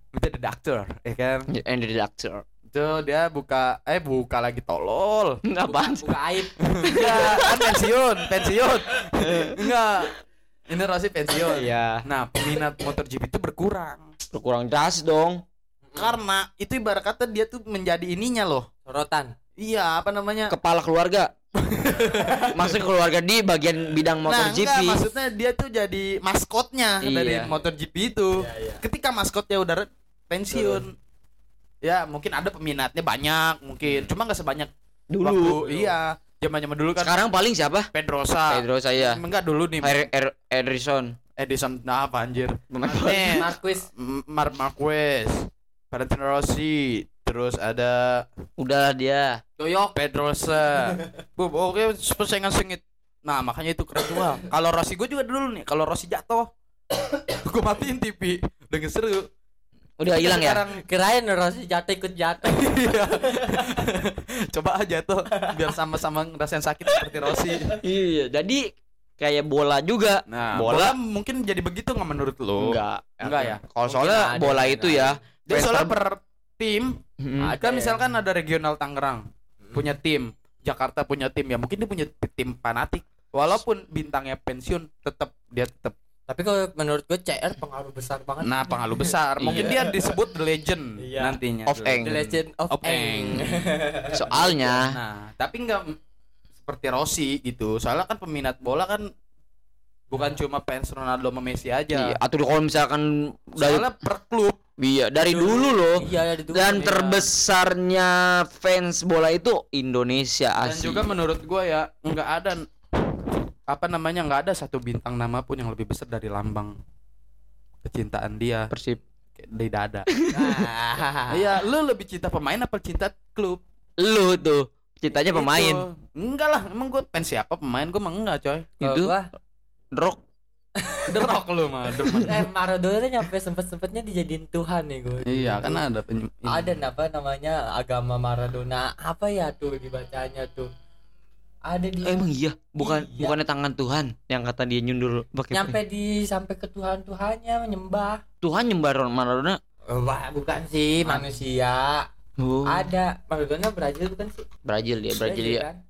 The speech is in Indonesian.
Itu the doctor, ya kan? and the doctor Itu dia buka eh buka lagi tolol. apaan sih? buka aib Enggak, kan pensiun, pensiun. Enggak. Ini Rosi pensiun. iya Nah, peminat MotoGP itu berkurang. kurang jas dong Karena itu ibarat kata dia tuh menjadi ininya loh. sorotan Iya, apa namanya? kepala keluarga maksudnya keluarga di bagian bidang nah, motor GP enggak, maksudnya dia tuh jadi maskotnya dari Iya. motor GP itu. Iya, iya. Ketika maskotnya udah re- pensiun, ya mungkin ada peminatnya banyak mungkin, cuma nggak sebanyak dulu waktu. Iya, zaman zaman dulu kan sekarang paling siapa Pedrosa. Pedro iya. saya Enggak dulu nih Er- Er- Ederson Edison nah, apa anjir. pemain bola. Nih, Marquis M- Mark Marquez, Valentino Rossi, Terus ada udahlah dia Doyok. Pedrosa. Bu, oke persaingan sengit. Nah, makanya itu keren juga. Kalau Rossi gue juga dulu nih, kalau Rossi jatuh gue matiin TV dengan seru. udah hilang ya Sekarang Kirain Rossi jatuh ikut jatuh. iya. Coba aja tuh biar sama-sama ngerasain sakit seperti Rossi. iya jadi kayak bola juga Nah, Bola- bola, mungkin jadi begitu nggak menurut lo? enggak Enggak ya. kalau Oh, soalnya Mungkin ada, bola mungkin itu ada. ya Dia soalnya Pesta- per tim, Mm-mm. Ada kan ya. misalkan ada regional Tangerang punya tim, Jakarta punya tim ya, mungkin dia punya t- tim fanatik. Walaupun bintangnya pensiun, tetap dia tetap Tapi kalau menurut gue CR pengaruh besar banget. nah pengaruh besar. Mungkin dia disebut the legend Iya. nantinya. Of Eng. The Legend of, Of Aang. soalnya Nah, tapi nggak m- seperti Rossi gitu. Soalnya kan peminat bola kan bukan cuma fans Ronaldo sama Messi iya, aja. atau kalau misalkan dari Soalnya per klub iya dari dulu loh Iya, dari dulu. dan Iya. terbesarnya fans bola itu Indonesia dan asli juga menurut gua ya nggak ada apa namanya nggak ada satu bintang nama pun yang lebih besar dari lambang kecintaan dia Persib di dada. Ah. Iya, lu lebih cinta pemain apa cinta klub? lu tuh cintanya Ya, pemain Itu. Enggak lah, emang gue fans siapa pemain gue mah enggak coy. Kalau itu gua, rock The Rock lu mah. demen. eh Maradona tuh nyampe sempet-sempetnya dijadiin Tuhan nih gue. iya, kan ada penyem- ini. Ada apa namanya agama Maradona apa ya tuh dibacanya tuh. Ada di emang iya bukan Iya. bukannya tangan Tuhan yang kata dia nyundul pakai nyampe di sampai ke Tuhan Tuhannya menyembah. Tuhan nyembah Ron- Maradona Wah, bukan sih Ah. manusia. oh. Ada Maradona Brazil bukan sih? Brazil iya. dia Brazil iya. dia kan?